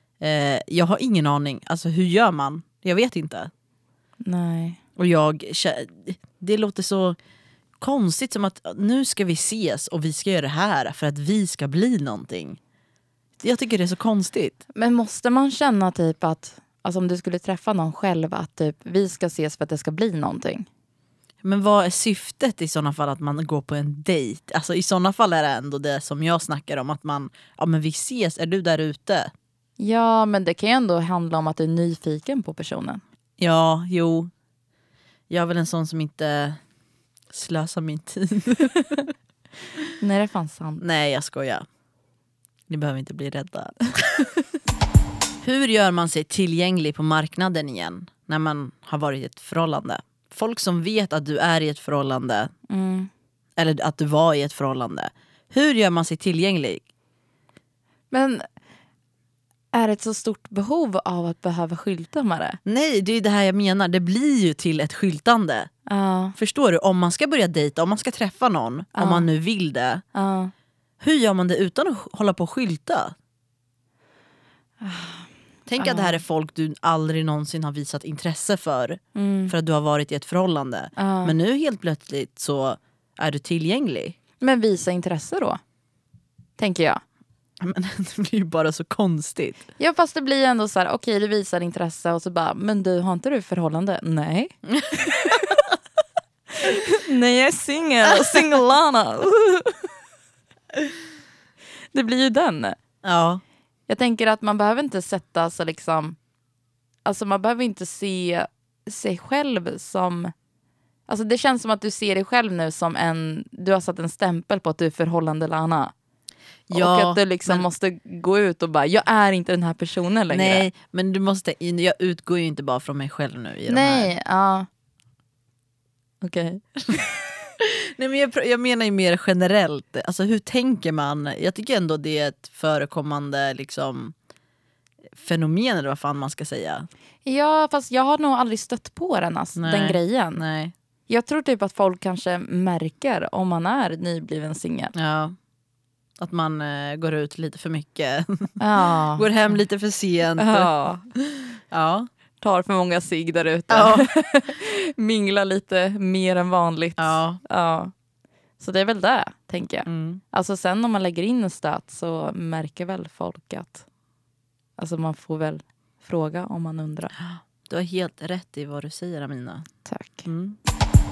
Eh, jag har ingen aning. Alltså hur gör man? Jag vet inte. nej. Och jag, kä- det låter så konstigt som att nu ska vi ses och vi ska göra det här för att vi ska bli någonting. Jag tycker det är så konstigt. Men måste man känna typ att, alltså om du skulle träffa någon själv, att typ vi ska ses för att det ska bli någonting? Men vad är syftet i sådana fall att man går på en dejt? Alltså i sådana fall är det ändå det som jag snackar om att man, ja men vi ses, är du där ute? Ja, men det kan ju ändå handla om att du är nyfiken på personen. Ja, jo. Jag är väl en sån som inte slösar min tid. Nej, det är fan sant. Nej, jag skojar. Ni behöver inte bli rädda. Hur gör man sig tillgänglig på marknaden igen när man har varit i ett förhållande? Folk som vet att du är i ett förhållande, Mm. eller att du var i ett förhållande. Hur gör man sig tillgänglig? Men är det ett så stort behov av att behöva skylta med det? Nej, det är det här jag menar. Det blir ju till ett skyltande. Ja, Förstår du? Om man ska börja dejta, om man ska träffa någon, om man nu vill det. ja. Hur gör man det utan att hålla på och skylta? Tänk att det här är folk du aldrig någonsin har visat intresse för. Mm. För att du har varit i ett förhållande. Ja. Men nu helt plötsligt så är du tillgänglig. Men visa intresse då, tänker jag. Men det blir ju bara så konstigt. Ja, fast det blir ändå så här, okej du visar intresse och så bara, men du har inte du förhållande? Nej. Nej, jag är singel, singelana. det blir ju den. Ja. Jag tänker att man behöver inte sätta sig liksom, alltså man behöver inte se sig själv som, alltså det känns som att du ser dig själv nu som en, du har satt en stämpel på att du är förhållande lana. ja och att du liksom men- måste gå ut och bara, jag är inte den här personen längre. Nej, men du måste, in- jag utgår ju inte bara från mig själv nu i de här. Nej, ja. Okej. Nej, men jag, pr- jag menar ju mer generellt. Alltså hur tänker man? Jag tycker ändå det är ett förekommande liksom, fenomen eller vad fan man ska säga. Ja, fast jag har nog aldrig stött på den, alltså, Nej. den grejen. Nej. Jag tror typ att folk kanske märker om man är nybliven singel. Ja. Att man eh, går ut lite för mycket, Ja. går hem lite för sent. ja. Ja. Tar för många cigg där ute. Ja. Minglar lite mer än vanligt. ja. Ja. Så det är väl det, tänker jag. Mm. Alltså sen om man lägger in en stöt så märker väl folk att... Alltså man får väl fråga om man undrar. Du har helt rätt i vad du säger Amina. Tack. Mm.